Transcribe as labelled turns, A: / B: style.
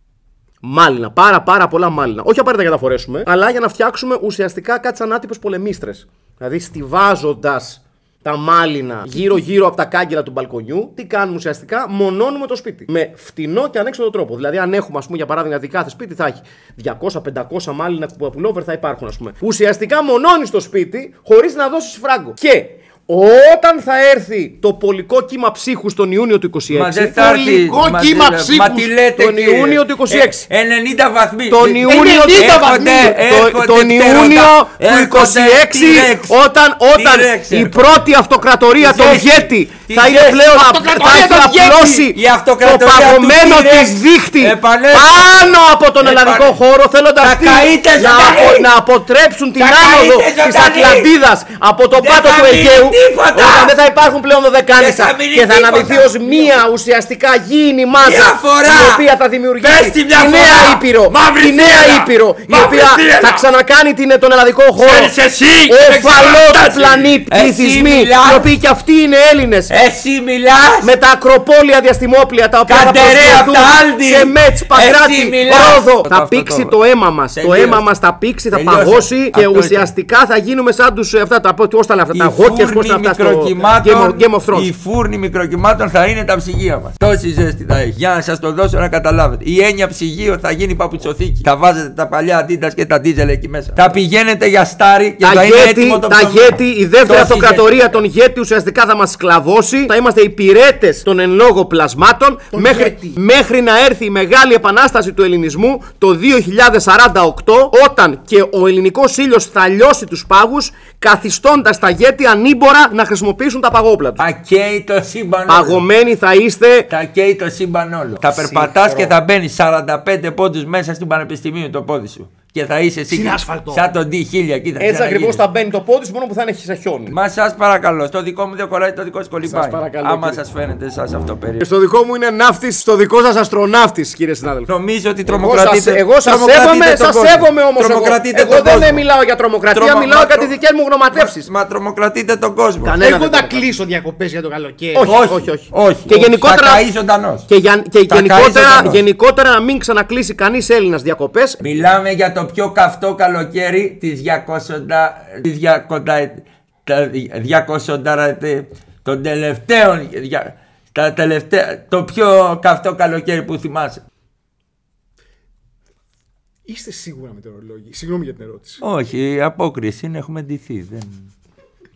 A: Μάλινα. Πάρα πάρα πολλά μάλινα. Όχι απαραίτητα για να τα φορέσουμε, αλλά για να φτιάξουμε ουσιαστικά κάτι σαν άτυπες πολεμίστρες. Δηλαδή στηβάζοντας τα μάλινα γύρω-γύρω από τα κάγκελα του μπαλκονιού, τι κάνουμε ουσιαστικά, μονώνουμε το σπίτι. Με φτηνό και ανέξοδο τρόπο. Δηλαδή, αν έχουμε, ας πούμε, για παράδειγμα, ότι κάθε σπίτι θα έχει 200-500 μάλινα που πουλόβερ θα υπάρχουν, ας πούμε. Ουσιαστικά μονώνεις το σπίτι χωρίς να δώσεις φράγκο. Και όταν θα έρθει το πολικό κύμα ψύχους τον Ιούνιο του 26,
B: Μα δεν θα έρθει.
C: Πολικό
B: μα
C: κύμα
B: δεν-
C: ψύχους
B: Μα τι λέτε
A: τον
B: κύριε;
A: Ιούνιο του 26.
B: Ε, 90 βαθμοί.
A: τον
B: Ε,
A: Ιούνιο,
C: 90
A: του-
C: βαθμοί.
A: το-
B: έρχονται
A: τον
B: πτερότα,
A: Ιούνιο του
B: έρχονται
A: 26
B: T-Rex.
A: όταν, όταν
B: T-Rex
A: η
B: έρχονται.
A: πρώτη αυτοκρατορία
B: Τη
A: των
B: ζέστη.
A: Γέτη
B: Τη
A: θα είναι
B: ζέστη.
A: πλέον
C: Αυτοκρατορία
A: θα έχει
C: των Γέτη.
A: απλώσει
B: Η
A: το
B: αυτοκρατορία του
A: παγωμένο
B: T-Rex.
A: της δίχτυ
B: Επανέρχεται.
A: πάνω από τον
B: Επανε-
A: ελλαδικό χώρο θέλοντας
B: Θα
A: τι,
B: καείτε
A: να,
B: ζωντανοί.
A: απο- να αποτρέψουν την
B: Θα
A: άνοδο
B: καείτε
A: της
B: ζωντανοί.
A: Ατλαντίδας από το
B: Δεν
A: πάτο
B: θα
A: του
B: μείνει
A: Αιγαίου
B: τίποτα.
A: όταν δεν θα υπάρχουν πλέον δωδεκάνησα
B: Δεν θα μείνει
A: και θα
B: τίποτα.
A: αναδυθεί ως μία ουσιαστικά γήινη μάζα
B: Μια φορά.
A: η οποία θα δημιουργήσει
B: Πες τη μια
A: τη νέα
B: φορά.
A: Ήπειρο
B: Μαύρη
A: τη νέα
B: θύελα.
A: Ήπειρο η
B: Μαύρη
A: οποία
B: θύελα.
A: θα ξανακάνει την, τον ελλαδικό χώρο
B: Ξέρεις εσύ,
A: ο
B: δεν
A: φαλός του
B: ξέρεις.
A: πλανήτη
B: Εσύ
A: πληθυσμοί
B: μιλάς.
A: οι οποίοι και αυτοί είναι Έλληνες
B: Εσύ μιλάς.
A: με τα ακροπόλια διαστημόπλια τα οποία θα
B: Καντερέα απ' τα
A: προσφερθούν
B: Άλντι.
A: σε Μέτς, Παγκράτη,
B: Εσύ μιλάς.
A: Ρόδο.
B: Αυτό,
A: Θα
B: αυτό,
A: πήξει
B: αυτό.
A: το αίμα μας. Το
B: Τελείωσε.
A: αίμα μας θα πήξει, θα
B: Τελείωσε.
A: παγώσει και
B: Αυτό
A: ουσιαστικά θα γίνουμε σαν τους ε, αυτά τα πώς τα λένε αυτά,
B: Οι
A: τα Walkers, πώς
B: φούρνοι
A: είναι αυτά στο Game of,
B: μικροκυμάτων,
A: Game of Thrones.
B: οι φούρνοι μικροκυμάτων θα είναι τα ψυγεία μας. Τόση ζέστη θα έχει. Για να σας το δώσω να καταλάβετε. Η έννοια ψυγείο θα γίνει παπουτσοθήκη. Θα βάζετε τα παλιά αντίτα και τα δίζελ εκεί μέσα. Θα πηγαίνετε για στάρι και
A: Τα
B: θα είναι
A: γέτη,
B: έτοιμο το
A: τα
B: ψωμί.
A: γέτη, η δεύτερη
B: Τόση
A: αυτοκρατορία των γέτη ουσιαστικά θα μας σκλαβώσει. Θα είμαστε υπηρέτε των εν λόγω πλασμάτων μέχρι,
C: γέτη.
A: μέχρι να έρθει η μεγάλη επανάσταση του ελληνισμού το 2048 όταν και ο ελληνικός ήλιος θα λιώσει τους πάγους καθιστώντας τα γέτη ανήμπορα να χρησιμοποιήσουν τα παγόπλα τους.
B: Τα καίει το σύμπαν. όλο.
A: Παγωμένοι θα είστε
B: Τα καίει το σύμπαν όλο. Θα περπατάς και θα μπαίνεις 45 πόντους μέσα στην πανεπιστημίου το πόδι σου. Και θα είσαι εσύ.
C: Στην άσφαλτο.
B: Σαν τον D1000 εκεί θα
A: έτσι ακριβώς
B: ξαναγίνεις.
A: θα μπαίνει το πόδι σου μόνο που θα είναι σε χιόνι.
B: Μα σας παρακαλώ, στο δικό μου δεν κολλάει, το δικό σου κολυμπάει.
A: παρακαλώ,
B: Άμα
A: κύριε.
B: σας φαίνεται εσά αυτό περίεργο.
A: Στο δικό μου είναι ναύτης, στο δικό σας αστροναύτης κύριε συνάδελφε.
B: Νομίζω ότι
A: Εγώ σας,
B: τρομοκρατείτε.
A: εγώ σας
B: τρομοκρατείτε
A: σέβομαι,
B: τον
A: σας
B: κόσμο.
A: σέβομαι όμως εγώ.
B: Τρομοκρατείτε
A: Εγώ
B: τον
A: δεν
B: κόσμο.
A: μιλάω για τρομοκρατία,
B: Τρομο-
A: μιλάω
B: μα
A: για
B: τρο-
A: τις δικές μου γνωματεύσεις.
B: Μα τρομοκρατείτε τον κόσμο.
A: Κανένα
C: Εγώ
A: δεν
C: να
A: το κάνω.
C: κλείσω διακοπές για το καλοκαίρι.
A: Όχι,
B: όχι,
A: όχι, όχι.
B: όχι.
A: Και
B: όχι.
A: γενικότερα,
B: Θα καείς ζωντανός.
A: και, για- και
B: Θα καείς
A: γενικότερα,
B: ζωντανός.
A: γενικότερα να μην ξανακλείσει κανείς Έλληνας διακοπές.
B: Μιλάμε για το πιο καυτό καλοκαίρι της 200. Της 200 τα 200 των τελευταίων. δια- Τα τελευταία, το πιο καυτό καλοκαίρι που θυμάσαι.
C: Είστε σίγουρα μετεωρολόγοι. Συγγνώμη για την ερώτηση.
B: Όχι, η απόκριση είναι, έχουμε ντυθεί. Δεν...